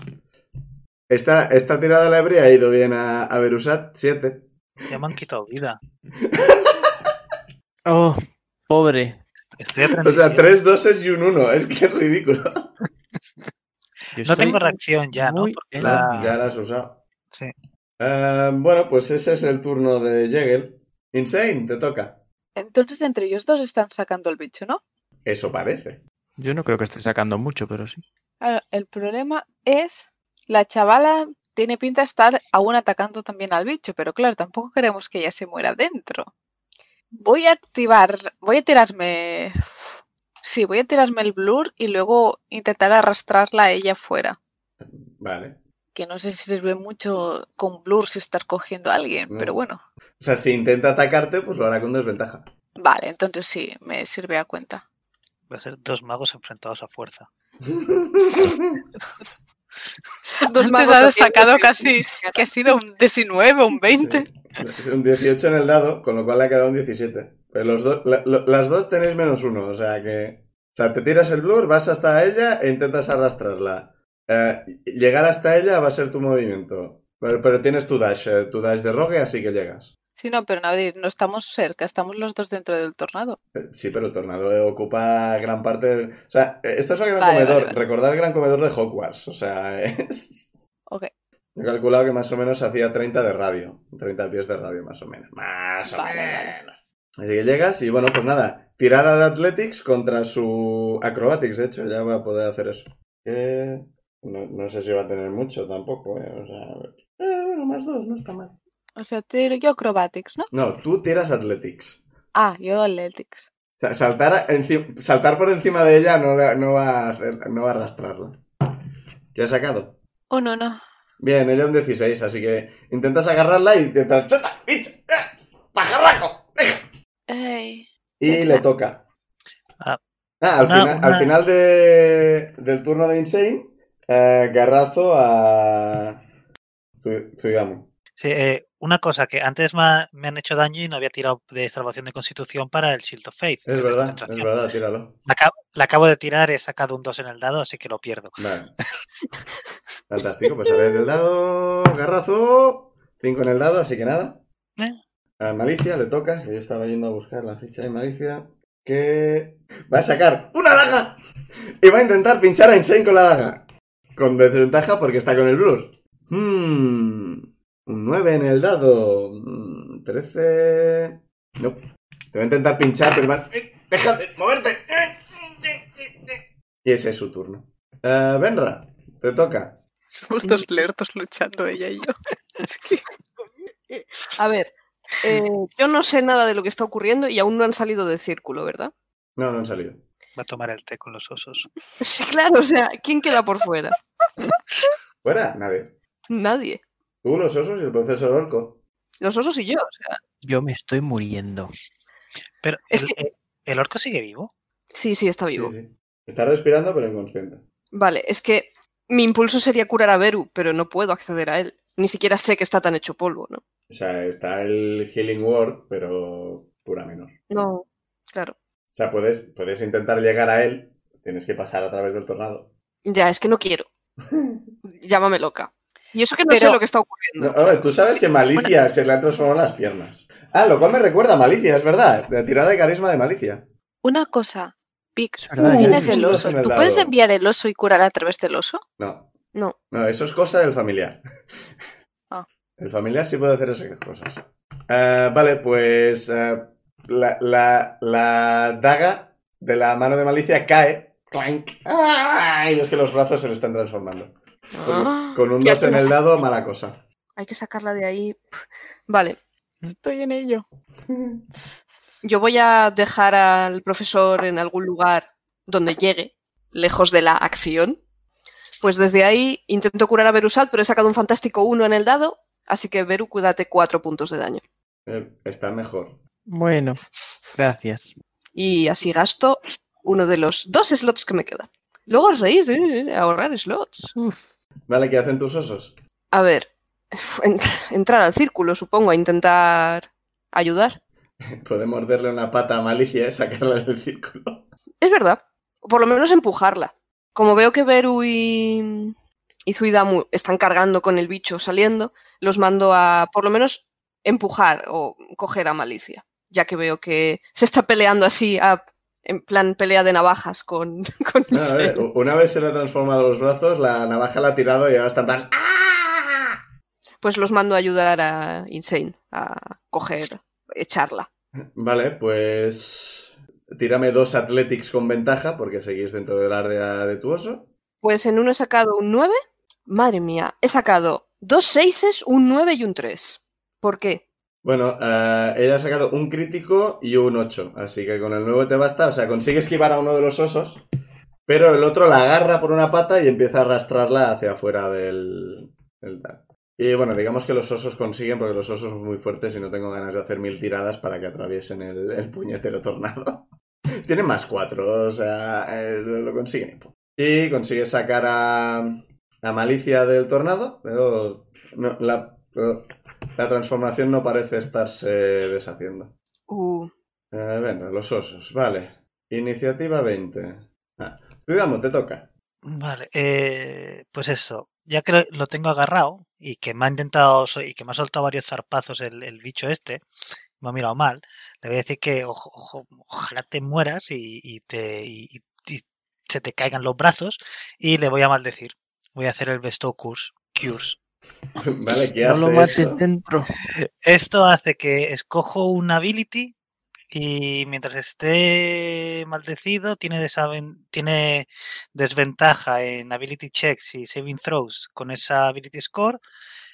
Esta, esta tirada la habría ido bien a, a Berusat, 7. Ya me han quitado vida. Oh, pobre. Estoy a O sea, 37. tres doses y un 1, es que es ridículo. Yo No estoy- tengo reacción ya, ¿no? muy Porque la- Ya la has usado. Sí. Eh, bueno, pues ese es el turno de Jegel. Insane, te toca. Entonces entre ellos dos están sacando el bicho, ¿no? Eso parece. Yo no creo que esté sacando mucho, pero sí. Ahora, El problema es la chavala tiene pinta de estar aún atacando también al bicho, pero claro, tampoco queremos que ella se muera dentro. Voy a activar, voy a tirarme... Sí, voy a tirarme el blur y luego intentar arrastrarla a ella fuera. Vale. Que no sé si sirve mucho con blur si estás cogiendo a alguien, No. pero bueno. O sea, si intenta atacarte, pues lo hará con desventaja. Vale, entonces sí, me sirve a cuenta. Va a ser dos magos enfrentados a fuerza. Dos Antes magos has haciendo sacado que- casi que ha sido un 19, un 20. Es un 18 en el dado, con lo cual le ha quedado un 17. Pues los dos- la- lo- las dos tenéis menos uno, o sea que... O sea, te tiras el blur, vas hasta ella e intentas arrastrarla. Eh, llegar hasta ella va a ser tu movimiento. Pero, pero tienes tu dash, eh, tu dash de rogue, así que llegas. Sí, no, pero Nadir, no estamos cerca, estamos los dos dentro del tornado. Eh, Sí, pero el tornado eh, ocupa gran parte. del- O sea, eh, esto es el gran Vale, comedor. vale, vale. Recordad el gran comedor de Hogwarts. O sea, es- Ok, Yo he calculado que más o menos hacía 30 de radio. 30 pies de radio, más o menos. Más o Vale, vale. menos. Así que llegas y bueno, pues nada. Tirada de Athletics contra su Acrobatics, de hecho, ya va a poder hacer eso. Eh, no, no sé si va a tener mucho tampoco, eh, O sea, eh, bueno, más dos, no está mal. o sea, tiro yo acrobatics, ¿no? No, tú tiras Athletics. Ah, yo athletics. O sea, saltar, a- enci- saltar por encima de ella no, la- no, va a hacer- no va a arrastrarla. ¿Qué has sacado? Oh, no, no. Bien, ella un 16, así que intentas agarrarla y te entras, ¡Chata! ¡Bicha! ¡Ah! ¡Pajarraco! Ey. Y le toca. Ah. Ah, al, Una- fina- al una- final de- del turno de Insane, eh, garrazo a. Zu- Zuidamu. Sí, eh, una cosa que antes ma- me han hecho daño y no había tirado de salvación de constitución para el Shield of Faith. que Es de verdad, es concentración. verdad, tíralo. La acabo, la acabo de tirar, he sacado un 2 en el dado, así que lo pierdo. Vale. Fantástico, pues a ver el dado. Garrazo. 5 en el dado, así que nada. Eh. A Malicia le toca, que yo estaba yendo a buscar la ficha de Malicia. Que. Va a sacar una daga. Y va a intentar pinchar a Insane con la daga. Con desventaja porque está con el blur. Hmm. Un 9 en el dado. Mm, 13. No. Te va a intentar pinchar, pero va. ¡Eh! ¡Deja de moverte! ¡Eh! ¡Eh! ¡Eh! ¡Eh! Y ese es su turno. Eh, Benra, te toca. Somos dos lertos luchando ella y yo. Es que- A ver, eh, yo no sé nada de lo que está ocurriendo y aún no han salido del círculo, ¿verdad? No, no han salido. Va a tomar el té con los osos. Sí, claro, o sea, ¿quién queda por fuera? Fuera, nadie. Nadie. Tú, los osos y el profesor Orco. Los osos y yo. o sea, Yo me estoy muriendo. Pero Es el, el- el orco sigue vivo. sí, sí, está Sí, vivo. sí. Está respirando, pero inconsciente. Vale, es que mi impulso sería curar a Beru, pero no puedo acceder a él. Ni siquiera sé que está tan hecho polvo, ¿no? O sea, está el Healing Word, pero pura menos. No. Claro. O sea, puedes, puedes intentar llegar a él. Tienes que pasar a través del tornado. Ya, es que no quiero. Llámame loca. Y eso que no sé Pero- lo que está No, ocurriendo. a ver, tú sabes que Malicia se le han transformado las piernas. Ah, lo cual me recuerda a Malicia, es verdad. La tirada de carisma de Malicia. Una cosa, Vic, Es tú verdad, ya tienes no el estás oso. en el ¿Tú puedes dado. enviar el oso y curar a través del oso? No, ah, No. no, eso es cosa del familiar. Ah. El familiar sí puede hacer esas cosas. Ah, vale, pues eh, la, la- la daga de la mano de Malicia cae. ¡Clank! ¡Ah! Y es que los brazos se le están transformando. Ah, Con, con un ya 2 en tenemos- el dado, mala cosa. Hay que sacarla de ahí. Vale. Estoy en ello. Yo voy a dejar al profesor en algún lugar donde llegue, lejos de la acción. Pues desde ahí intento curar a Berusat, pero he sacado un fantástico 1 en el dado, así que Beru, cuídate 4 puntos de daño. Eh, está mejor. Bueno, gracias. Y así gasto uno de los dos slots que me quedan. Luego os reís, ¿eh? ahorrar slots. Uf. Vale, ¿qué hacen tus osos? A ver, en- entrar al círculo, supongo, a intentar ayudar. Puede morderle una pata a Malicia y sacarla del círculo. Es verdad. O por lo menos empujarla. Como veo que Beru y, y Zuidamu están cargando con el bicho saliendo, los mando a por lo menos empujar o coger a Malicia. Ya que veo que se está peleando así, a- en plan pelea de navajas con, con No, a ver, Insane. u- una vez se le ha transformado los brazos, la navaja la ha tirado y ahora está en plan. "Ah". Pues los mando a ayudar a Insane a coger, echarla. Vale, pues. Tírame dos Athletics con ventaja, porque seguís dentro del área de tu oso. Pues en uno he sacado un 9. Madre mía, he sacado dos seises, un 9 y un 3. ¿Por qué? Bueno, eh, ella ha sacado un crítico y un 8, así que con el nuevo te basta. O sea, consigue esquivar a uno de los osos, pero el otro la agarra por una pata y empieza a arrastrarla hacia afuera del, del tal. Y bueno, digamos que los osos consiguen, porque los osos son muy fuertes y no tengo ganas de hacer mil tiradas para que atraviesen el, el puñetero tornado. Tienen más cuatro, o sea, eh, lo lo consiguen. Y consigue sacar a, a Malicia del tornado, pero no, la, pero la transformación no parece estarse deshaciendo. Uh, Eh, venga, los osos, vale. Iniciativa 20. Ah, Zuidamo, te toca. Vale, eh, pues eso. Ya que lo, lo tengo agarrado, y que me ha intentado so- y que me ha soltado varios zarpazos el, el bicho este, me ha mirado mal, le voy a decir que ojo, ojo, ojalá te mueras y, y te y- y- y se te caigan los brazos y le voy a maldecir. Voy a hacer el bestow curse, cures. Vale, ¿qué No hace lo mates eso? dentro. Esto hace que escojo un ability y mientras esté maldecido tiene, desaven- tiene desventaja en ability checks y saving throws con esa ability score.